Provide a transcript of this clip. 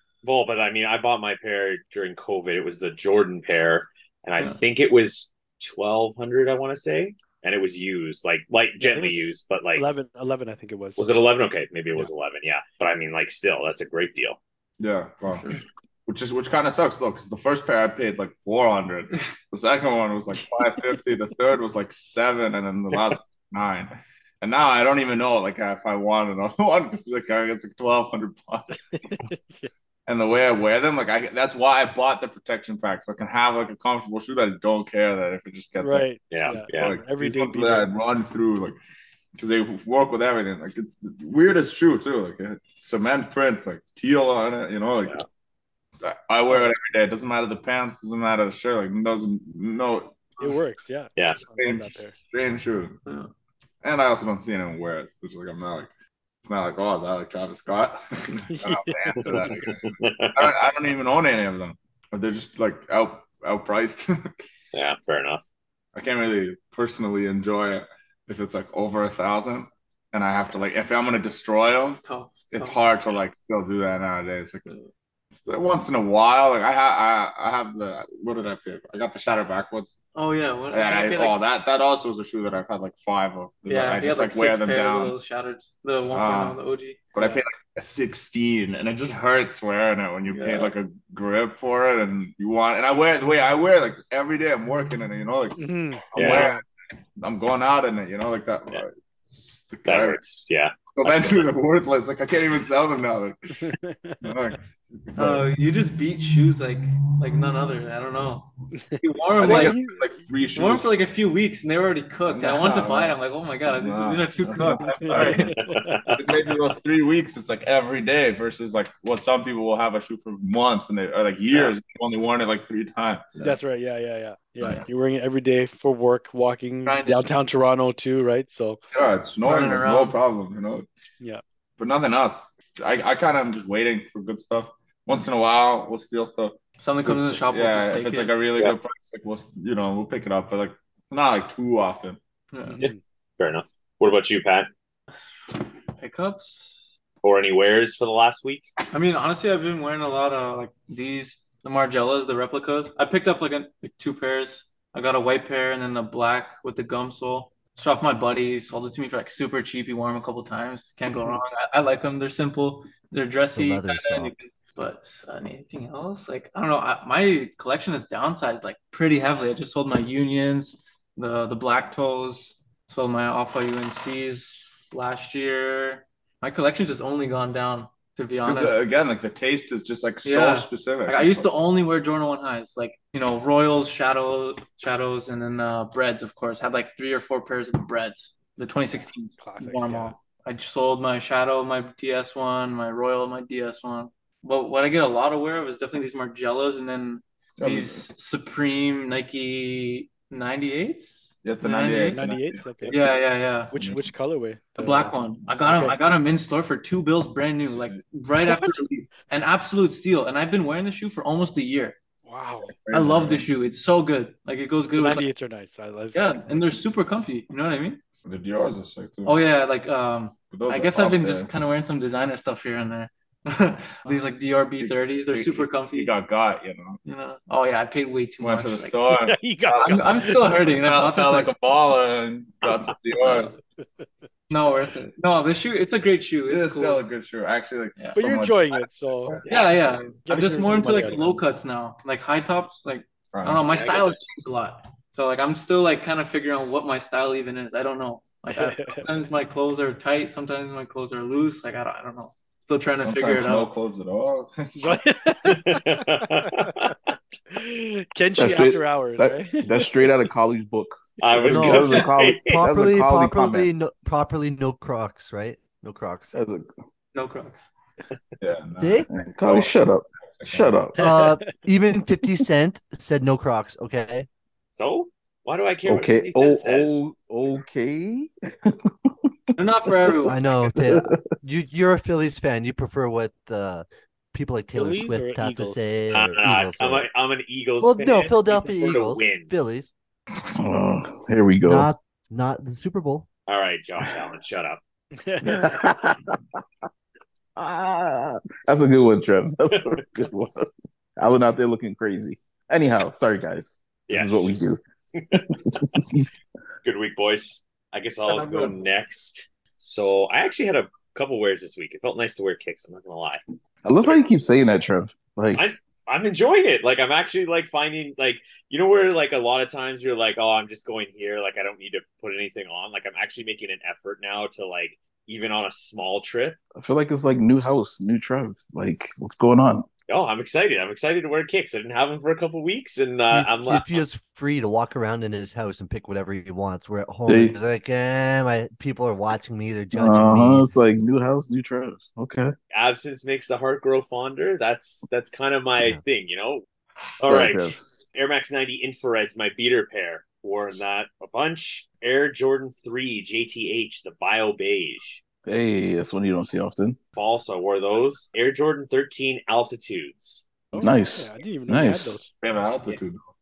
Popularity. well, but I mean I bought my pair during COVID. It was the Jordan pair, and I Yeah. think it was twelve hundred, I want to say. And it was used, like like gently used, but like 11, 11 I think it was. was it eleven? Okay, maybe it was eleven, yeah. But I mean, like still, that's a great deal. Yeah, well, Sure. which is which kind of sucks though, because the first pair I paid like four hundred, the second one was like five fifty, the third was like seven, and then the last nine. And now I don't even know like if I want another one because like I it's like twelve hundred bucks. And the way I wear them, like I that's why I bought the protection pack so I can have like a comfortable shoe that I don't care that if it just gets like, right. Yeah, Yeah. yeah. like Everyday these ones beater. that I'd run through like because they work with everything. Like it's the weirdest shoe too. Like cement print, like teal on it. You know, like I- I wear it every day. It doesn't matter the pants, doesn't matter the shirt. Like doesn't no It works. Yeah. Yeah. I love strange, strange shoe. Yeah. And I also don't see anyone wear it. Which like I'm not like it's not like oh is that like Travis Scott? I don't have to answer that. I, don't, I don't even own any of them. But they're just like out outpriced. yeah, fair enough. I can't really personally enjoy it if it's like over a thousand, and I have to like if I'm gonna destroy them, It's tough. it's tough. hard to like still do that nowadays. Like mm. Once in a while. Like I have, I, I have the what did I pick? I got the Shatter Backboards. Oh yeah, what, Yeah, I I, oh, like- that that also was a shoe that I've had like five of. yeah. I he just had like, like wear six them pairs down. of those shattered, the one Ah. the OG. But I paid like a 16 and it just hurts wearing it when you pay Yeah. like a grip for it and you want and I wear it the way I wear it like every day I'm working in it, you know, like Mhm. I'm Yeah. wearing it, I'm going out in it, you know, like that. Yeah. uh, it's the That hurts. Yeah. Eventually they're worthless. Like I can't even sell them now. Like, you know, like, Oh, you just beat shoes like like none other. I don't know. You wore them think like it's like three you wore 'em shoes. for like a few weeks and they were already cooked. I want to No, buy no. it. I'm like, oh my god, these, No, these are too cooked. not- I'm sorry. It's maybe those three weeks. It's like every day versus like what some people will have a shoe for months and they are like years. They've only worn it like three times. That's right. Yeah, yeah, yeah, yeah. Yeah. You're wearing it every day for work, walking Grinding. downtown Toronto too, right? So Yeah, it's snowing, Running like, around. no problem, you know. Yeah. But nothing else. I, I kind of am just waiting for good stuff. Once in a while, we'll steal stuff. Something comes in the shop, we'll yeah, just if it's it. like a really Yeah. good price, like we'll you know we'll pick it up, but like not like too often. Yeah. mhm. Fair enough. What about you, Pat? Pickups. Or any wares for the last week? I mean, honestly, I've been wearing a lot of like these, the Margielas, the replicas. I picked up like, a, like two pairs. I got a white pair and then a black with the gum sole. It's off my buddy. Sold it to me for like super cheap. He wore them a couple times. Can't go wrong. I, I like them. They're simple. They're dressy. leather kinda, and you soft. can- but uh, anything else? Like I don't know. I, my collection is downsized like pretty heavily. I just sold my unions, the the black toes. Sold my Alpha UNCs last year. My collection's just only gone down. To be Because honest, again, like the taste is just like so specific. like I used to only wear Jordan One highs, like you know Royals, Shadow, Shadows, and then uh, Breads. Of course, had like three or four pairs of the Breads, the 2016 Classics, yeah. I sold my Shadow, my DS one, my Royal, my DS one. But what I get a lot of wear of is definitely these Margielas, and then Yeah, these Supreme Nike 98s. Yeah, it's a 98. 98s. Okay. Yeah, yeah, yeah. Which which colorway? The black one. I got him. Okay. I got him in store for two bills, brand new, like right after. An absolute steal. And I've been wearing the shoe for almost a year. Wow. I love the shoe. It's so good. Like it goes The good with like, 98s are nice. I love. yeah, and they're super comfy. You know what I mean? The Dior's are sick too. Oh yeah, like um, I guess I've been there. just kind of wearing some designer stuff here and there. These like DRB 30s, they're He- super He comfy. got got, you know. You know? Oh yeah, I paid way too Went much. to the like- store. you got. I'm, I'm still hurting. I felt, bought this, like, like a baller and got some Dior. no worth it. No, the shoe. It's a great shoe. It It's cool. still a good shoe. Actually, like, Yeah. but you're from, like, enjoying it, so Yeah, yeah. Get I'm just more into like low it. cuts now, like high tops. Like I don't know, my style get has changed a lot. So like I'm still like kind of figuring out what my style even is. I don't know. Like I, sometimes my clothes are tight, sometimes my clothes are loose. Like I don't, I don't know. Still trying to figure it Sometimes no out. clothes at all. Kenshi That's straight- after hours, that- right? That's straight out of Collie's book. I was No, gonna that a say. college- a properly, properly, no, properly, no Crocs, right? No Crocs. That's a No Crocs. Yeah, no. See? Collie, shut up. Shut up. Uh, even Fifty Cent said no Crocs. Okay. So why do I care? what Okay. 50 Oh, says? oh, okay. They're not for everyone. I know. Taylor. you you're a Phillies fan. You prefer what uh, people like Taylor Phillies Swift have to say, or Uh, Eagles. I'm, or- a, I'm an Eagles well, fan. no, Philadelphia Eagles, Win. Phillies, Oh, here we go. not not the Super Bowl. All right, Josh Allen, shut up. Ah, That's a good one, Trev. That's a good one. Allen out there looking crazy. Anyhow, sorry guys. This Yes. is what we do. Good week, boys. I guess I'll go next. So I actually had a couple wears this week. It felt nice to wear kicks. I'm not gonna lie. I love how you keep saying that, Trev. Like, I- I'm enjoying it. Like I'm actually like finding like you know where like a lot of times you're like, oh, I'm just going here. Like I don't need to put anything on. Like I'm actually making an effort now to like even on a small trip. I feel like it's like new house, new Trev. Like, what's going on? Oh, I'm excited. I'm excited to wear kicks. I didn't have them for a couple weeks, and uh, he, I'm he la- feels free to walk around in his house and pick whatever he wants. We're at home. They- he's like, eh, my people are watching me. They're judging Uh-huh, me. it's like new house, new Trev. Okay. absence makes the heart grow fonder. That's that's kind of my Yeah. thing, you know. All Sorry, right, Air Max 90 infrared's my beater pair. Worn that a bunch. Air Jordan 3 JTH, the bio beige. Hey, that's one you don't see often. False, I wore those. Air Jordan 13 altitudes. Oh, Nice. yeah, I didn't even know you had Nice. those. We have an altitude.